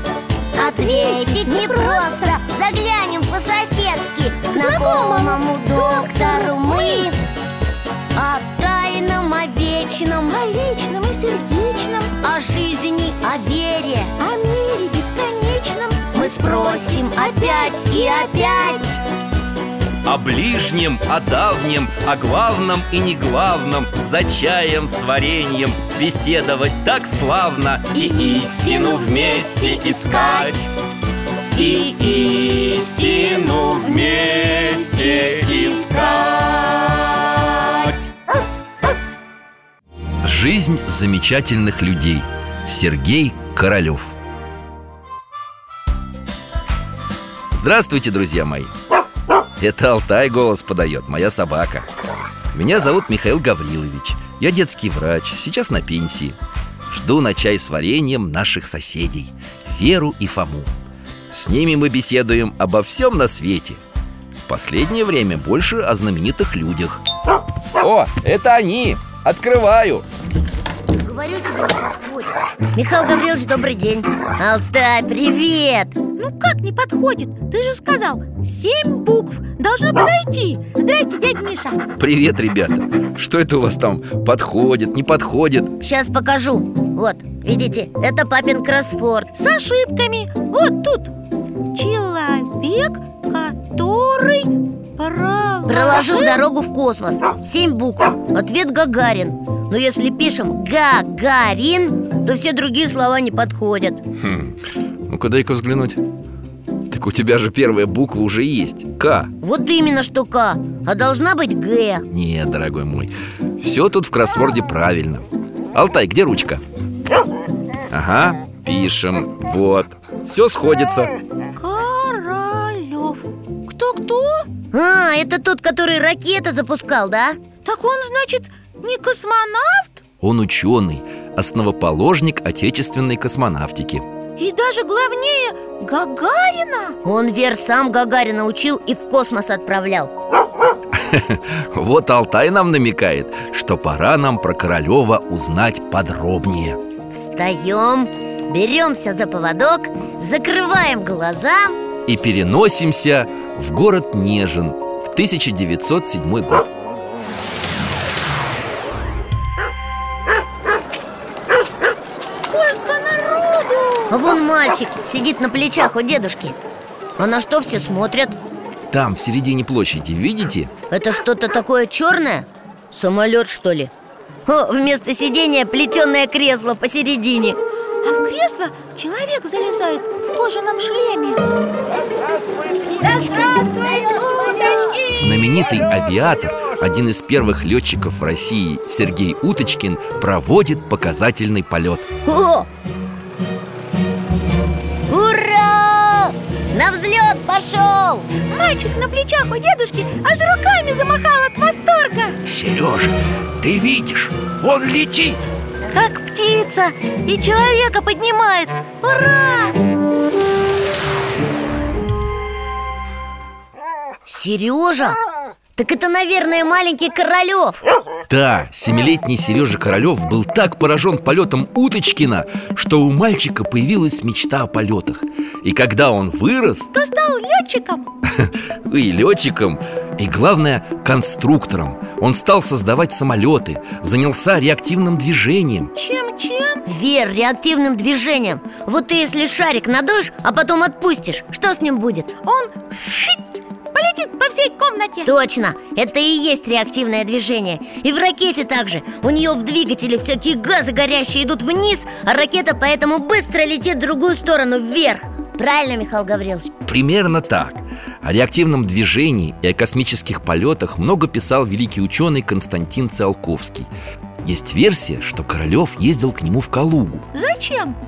Ответить непросто Заглянем по-соседски к Знакомому доктору мы О тайном, о вечном О личном и сердечном, О жизни, о вере о мире бесконечном Мы спросим опять и опять О ближнем, о давнем, о главном и не главном За чаем с вареньем беседовать так славно И истину вместе искать И истину вместе искать Жизнь замечательных людей Сергей Королев Здравствуйте, друзья мои! Это Алтай голос подает, моя собака Меня зовут Михаил Гаврилович Я детский врач, сейчас на пенсии Жду на чай с вареньем наших соседей Веру и Фому С ними мы беседуем обо всем на свете В последнее время больше о знаменитых людях О, это они! Открываю! Говорю тебе, Михаил Гаврилович, добрый день Алтай, привет Ну как не подходит? Ты же сказал, семь букв должно подойти Здрасте, дядя Миша Привет, ребята! Что это у вас там? Подходит, не подходит? Сейчас покажу Вот, видите, это папин кроссворд С ошибками Вот тут Человек, который проложил, Проложил дорогу в космос Семь букв Ответ Гагарин Но если пишем Гагарин То все другие слова не подходят Хм. Ну-ка дай-ка взглянуть Так у тебя же первая буква уже есть К Вот именно что К А должна быть Г Нет, дорогой мой Все тут в кроссворде правильно Алтай, где ручка? Ага, пишем, вот Все сходится Королев Кто-кто? А, это тот, который ракеты запускал, да? Так он, значит, не космонавт? Он ученый, основоположник отечественной космонавтики И даже главнее, Гагарина? Он Вер сам Гагарина учил и в космос отправлял Вот Алтай нам намекает, что пора нам про Королева узнать подробнее Встаем, беремся за поводок Закрываем глаза И переносимся в город Нежин в 1907 год Сколько народу! А вон мальчик сидит на плечах у дедушки А на что все смотрят? Там, в середине площади, видите? Это что-то такое черное? Самолет, что ли? О, вместо сидения плетеное кресло посередине А в кресло человек залезает в кожаном шлеме Знаменитый авиатор, один из первых летчиков в России Сергей Уточкин проводит показательный полет. О! Ура! На взлет пошел! Мальчик на плечах у дедушки аж руками замахал от восторга Сережа, ты видишь, он летит! Как птица и человека поднимает Ура! Сережа? Так это, наверное, маленький Королев Да, семилетний Сережа Королев был так поражен полетом Уточкина, что у мальчика появилась мечта о полетах. И когда он вырос, То стал летчиком и летчиком, и, главное, конструктором, он стал создавать самолеты, занялся реактивным движением. Чем-чем? Вер, реактивным движением Вот ты если шарик надуешь, а потом отпустишь Что с ним будет? Он шить, полетит по всей комнате Точно, это и есть реактивное движение И в ракете также У нее в двигателе всякие газы горящие идут вниз А ракета поэтому быстро летит в другую сторону, вверх Правильно, Михаил Гаврилович? Примерно так. О реактивном движении и о космических полетах много писал великий ученый Константин Циолковский. Есть версия, что Королев ездил к нему в Калугу Зачем?